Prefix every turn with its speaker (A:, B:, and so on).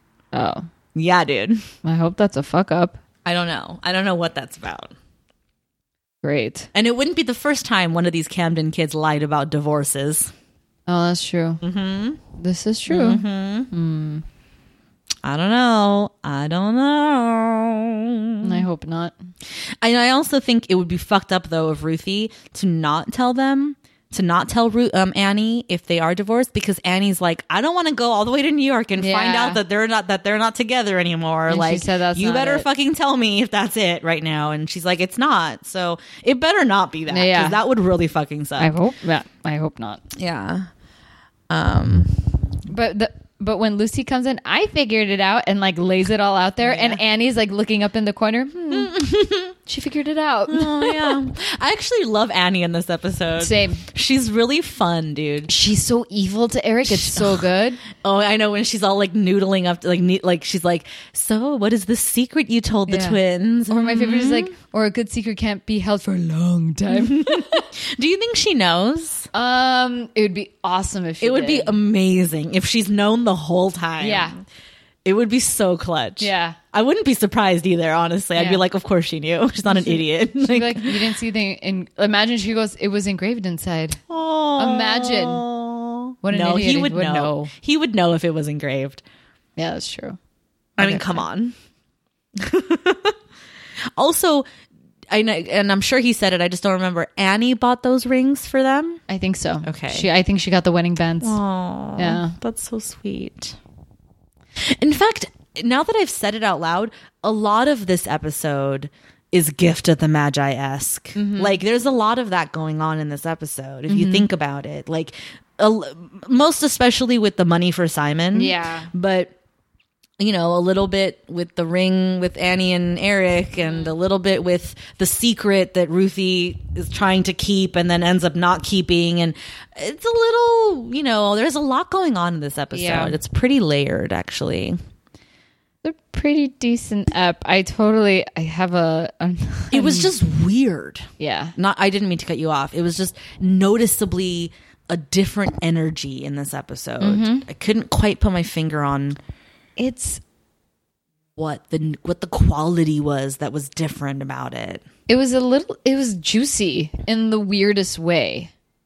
A: Oh,
B: Yeah, dude.
A: I hope that's a fuck up.
B: I don't know. I don't know what that's about.
A: Great.
B: And it wouldn't be the first time one of these Camden kids lied about divorces.
A: Oh, that's true. Mm-hmm. This is true.
B: I don't know. I don't know.
A: I hope not.
B: And I also think it would be fucked up though of Ruthie to not tell them, to not tell Ru- um, Annie if they are divorced, because Annie's like, I don't want to go all the way to New York and find
A: Yeah.
B: out that they're not that they're not together anymore.
A: she
B: like,
A: said that's
B: you
A: not
B: better
A: it.
B: fucking tell me if that's it right now. And she's like, it's not. So it better not be that. 'cause
A: Yeah.
B: that would really fucking suck.
A: I hope that. I hope not.
B: yeah. Um.
A: But the but when Lucy comes in, I figured it out and like lays it all out there, and Annie's like looking up in the corner. Hmm. she figured it out.
B: Oh yeah. I actually love Annie in this episode.
A: Same.
B: She's really fun, dude.
A: She's so evil to Eric. It's so good.
B: Oh, I know when she's all like noodling up, to, like ne- like she's like, "So, what is the secret you told the
A: Yeah.
B: twins?"
A: Or my favorite is like,
B: Mm-hmm.
A: or a good secret can't be held for a long time.
B: Do you think she knows?
A: um, it would be awesome if she
B: It would be
A: did.
B: amazing if she's known the whole time.
A: yeah,
B: it would be so clutch.
A: Yeah.
B: I wouldn't be surprised either. Honestly, I'd
A: Yeah.
B: be like, "Of course she knew. She's not an idiot."
A: She'd be like you didn't see the. In- Imagine she goes, it was engraved inside.
B: "Aw."
A: Imagine. What an
B: no,
A: idiot
B: he
A: it
B: would
A: would
B: know.
A: know.
B: He would know if it was engraved.
A: Yeah, that's true.
B: I mean, come on. also, I know, and I'm sure he said it. I just don't remember. Annie bought those rings for them.
A: I think so.
B: Okay.
A: She, I think she got the wedding bands.
B: Aww,
A: Yeah.
B: that's so sweet. In fact, now that I've said it out loud, a lot of this episode is gift of the magi esque. Like, there's a lot of that going on in this episode. If you think about it, like, a l- most especially with the money for Simon.
A: Yeah.
B: but you know, a little bit with the ring with Annie and Eric, and a little bit with the secret that Ruthie is trying to keep and then ends up not keeping. And it's a little, you know, there's a lot going on in this episode.
A: Yeah.
B: It's pretty layered, actually.
A: They're pretty decent up. I totally. I have a.
B: It was just weird.
A: yeah.
B: Not, I didn't mean to cut you off. It was just noticeably a different energy in this episode. I couldn't quite put my finger on
A: It's.
B: what the what the quality was that was different about it.
A: It was a little. It was juicy in the weirdest way.